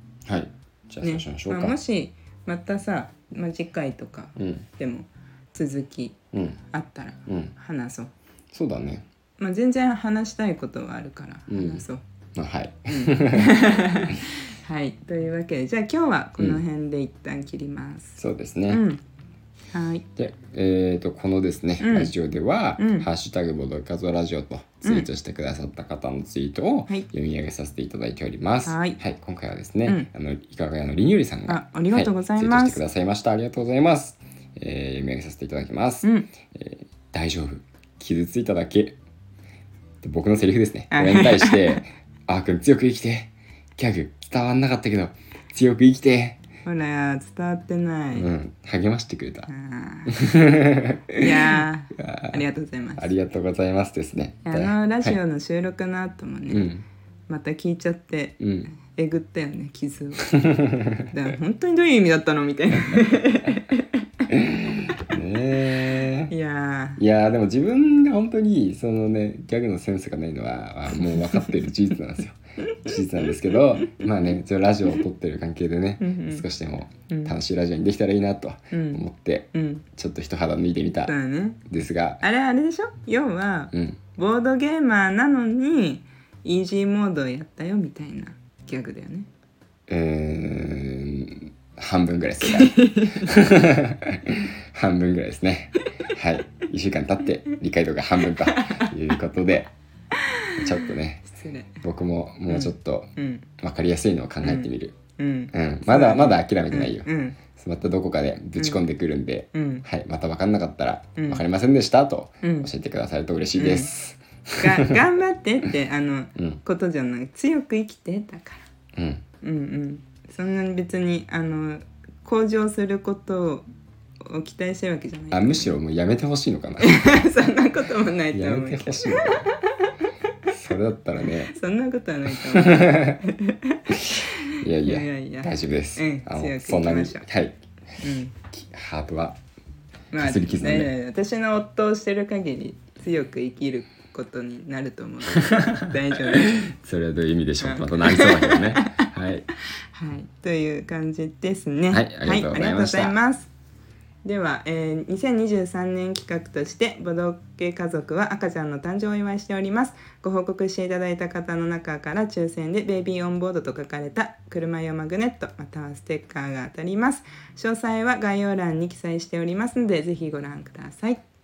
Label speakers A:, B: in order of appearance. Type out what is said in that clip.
A: はいじゃあそうしましょうか、
B: まあ、もしまたさ、まあ、次回とか
A: うん
B: でも続き
A: うん
B: あったら
A: うん
B: 話そう。
A: そうだね
B: まあ、全然話したいことはあるから
A: うん
B: 話そう。
A: あ はい
B: はいというわけでじゃあ今日はこの辺で一旦切ります。
A: そうですね、
B: うん、はい
A: で、えー、とこのですね、
B: うん
A: ラジオでは、
B: うん
A: ハッシュタグボドカゾラジオ」とツイートしてくださった方のツイートを
B: はい
A: 読み上げさせていただいております。
B: はい
A: 今回はですね、あのいかがやのりんゆりさんが
B: あありがとうございます
A: はツイートしてくださいましたありがとうございます、えー読み上げさせていただきます。
B: うん
A: 大丈夫傷ついただけで僕のセリフですねこ
B: あ
A: れに対して 「あーくん強く生きてギャグ伝わんなかったけど強く生きて、
B: ほら伝わってない。
A: うん、励ましてくれた」
B: あ ーいやー
A: あー
B: ありがとうございます。
A: ありがとうございますですね。
B: あのラジ
A: は
B: オの収録の後も
A: い
B: ね、
A: うん
B: また聞いちゃって
A: うん
B: えぐったよね 傷をだから本当にどういう意味だったのみたいな
A: ねえ
B: いや
A: いやーでも自分が本当にそのねギャグのセンスがないのはあもう分かってる事実 なんですよ事実なんですけどまあね一応ラジオを撮ってる関係でね
B: うんうん
A: 少しでも
B: うん
A: 楽しいラジオにできたらいいなと
B: ーう
A: 思
B: ん
A: って
B: うん
A: ちょっと一肌脱いでみた
B: そうだね
A: ですが
B: あれあれでしょ要は
A: うん
B: ボードゲーマーなのにイージーモードをやったよみたいなギャグだよね
A: うーん半分ぐらい正解 半分ぐらいですねはい1週間経って理解度が半分ということでちょっとね
B: 失礼
A: 僕ももうちょっと
B: うん
A: 分かりやすいのを考えてみる、
B: うん
A: うんまだまだ諦めてないよ、
B: うん
A: またどこかでぶち込んでくるんで、
B: うん
A: はい、また分かんなかったら「
B: うん
A: 分かりませんでした」と
B: うん
A: 教えてくださると嬉しいです、
B: が頑張ってってあの
A: うん
B: ことじゃない強く生きてだから
A: うん
B: うんうんそんなに別にあの向上することを期待してるわけじゃない
A: あむしろもうやめてほしいのかな
B: そんなこともないと
A: や
B: 思う
A: めてほ
B: けど。
A: しいのかなそれだったらね
B: そんなことはないと思う。
A: いやい
B: い
A: や
B: やいや。
A: 大丈夫です、
B: うん
A: あの
B: 強く
A: そんなに
B: いきましょう
A: はい
B: うん。
A: きハートは
B: ま あ、
A: かすり傷ね
B: いやいや私の夫をしてる限り強く生きることになると 思うので。大丈夫です。
A: それはどういう意味でしょうってまたなりそうだけどねはい
B: はい。という感じですね。
A: はいありがとうございました
B: はありがとうございます。では、えー、2023年企画としてボドゲ家族は赤ちゃんの誕生をお祝いしておりますご報告していただいた方の中から抽選でベイビーオンボードと書かれた車用マグネットまたはステッカーが当たります詳細は概要欄に記載しておりますのでぜひご覧ください